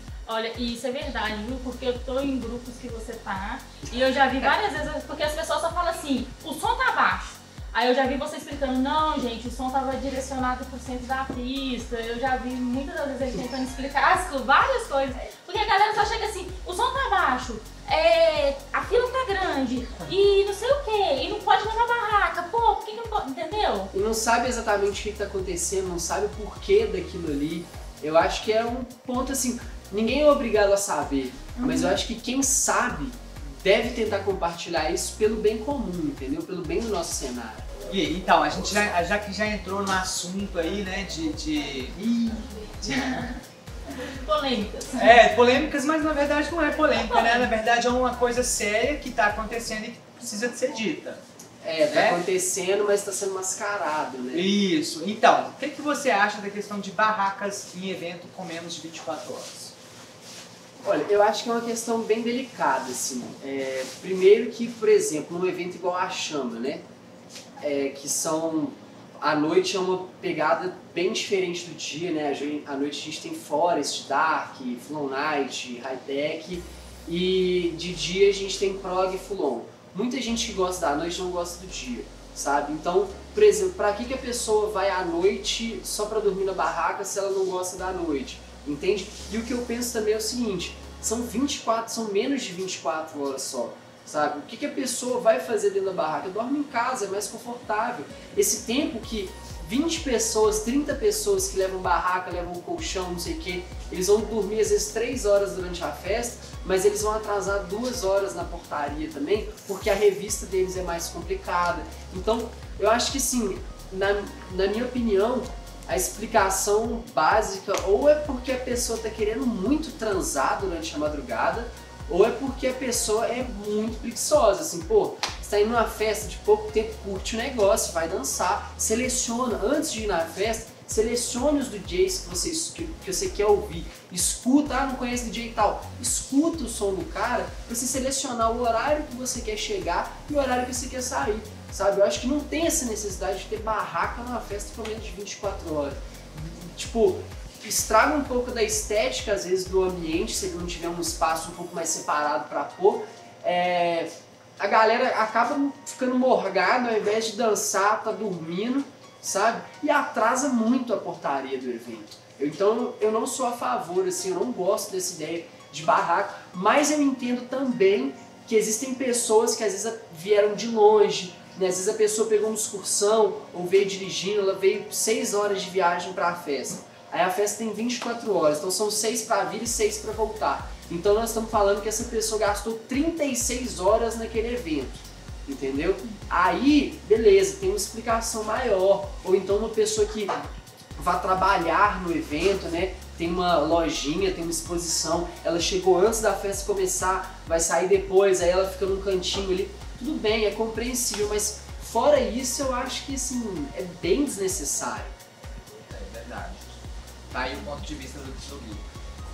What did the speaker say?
Olha, isso é verdade, viu? Porque eu tô em grupos que você tá e eu já vi várias vezes, porque as pessoas só falam assim, o som tá baixo. Aí eu já vi você explicando, não, gente, o som tava direcionado pro centro da pista. Eu já vi muitas das vezes tentando explicar as, várias coisas. Porque a galera só chega assim, o som tá baixo, é, a fila tá grande, e não sei o que, e não pode levar barraca, pô, por que, que não pode, entendeu? E não sabe exatamente o que, que tá acontecendo, não sabe o porquê daquilo ali. Eu acho que é um ponto assim, ninguém é obrigado a saber, uhum. mas eu acho que quem sabe deve tentar compartilhar isso pelo bem comum, entendeu? Pelo bem do nosso cenário. E, então, a gente já, já que já entrou no assunto aí, né, de... de... de... polêmicas. É, polêmicas, mas na verdade não é polêmica, né? Na verdade é uma coisa séria que está acontecendo e que precisa de ser dita. É, tá né? acontecendo, mas está sendo mascarado, né? Isso. Então, o que, que você acha da questão de barracas em evento com menos de 24 horas? Olha, eu acho que é uma questão bem delicada, assim. É, primeiro que, por exemplo, num evento igual a Chama, né? É, que são... A noite é uma pegada bem diferente do dia, né? A noite a gente tem Forest, Dark, Full Night, High Tech. E de dia a gente tem Prog e Full On. Muita gente que gosta da noite não gosta do dia, sabe? Então, por exemplo, para que, que a pessoa vai à noite só para dormir na barraca se ela não gosta da noite? entende? E o que eu penso também é o seguinte, são 24, são menos de 24 horas só, sabe? O que, que a pessoa vai fazer dentro da barraca? Dorme em casa, é mais confortável. Esse tempo que 20 pessoas, 30 pessoas que levam barraca, levam colchão, não sei o que, eles vão dormir às vezes 3 horas durante a festa, mas eles vão atrasar 2 horas na portaria também, porque a revista deles é mais complicada. Então, eu acho que sim, na, na minha opinião, a explicação básica ou é porque a pessoa está querendo muito transar durante a madrugada, ou é porque a pessoa é muito preguiçosa, assim, pô, está indo numa festa de pouco tempo, curte o negócio, vai dançar, seleciona, antes de ir na festa, selecione os DJs que você, que, você quer ouvir, escuta, ah, não conhece DJ e tal, escuta o som do cara, para você selecionar o horário que você quer chegar e o horário que você quer sair sabe? Eu acho que não tem essa necessidade de ter barraca numa festa por menos de 24 horas. Tipo, estraga um pouco da estética, às vezes, do ambiente, se ele não tiver um espaço um pouco mais separado para pôr. É, a galera acaba ficando morgada ao invés de dançar, tá dormindo, sabe? E atrasa muito a portaria do evento. Eu, então, eu não sou a favor, assim, eu não gosto dessa ideia de barraca, mas eu entendo também que existem pessoas que às vezes vieram de longe, né? Às vezes a pessoa pegou uma excursão ou veio dirigindo, ela veio 6 horas de viagem para a festa. Aí a festa tem 24 horas, então são 6 para vir e 6 para voltar. Então nós estamos falando que essa pessoa gastou 36 horas naquele evento. Entendeu? Aí, beleza, tem uma explicação maior. Ou então uma pessoa que vai trabalhar no evento, né? Tem uma lojinha, tem uma exposição, ela chegou antes da festa começar, vai sair depois, aí ela fica num cantinho ali tudo bem, é compreensível, mas fora isso eu acho que assim, é bem desnecessário. É. Tá aí o ponto de vista do, do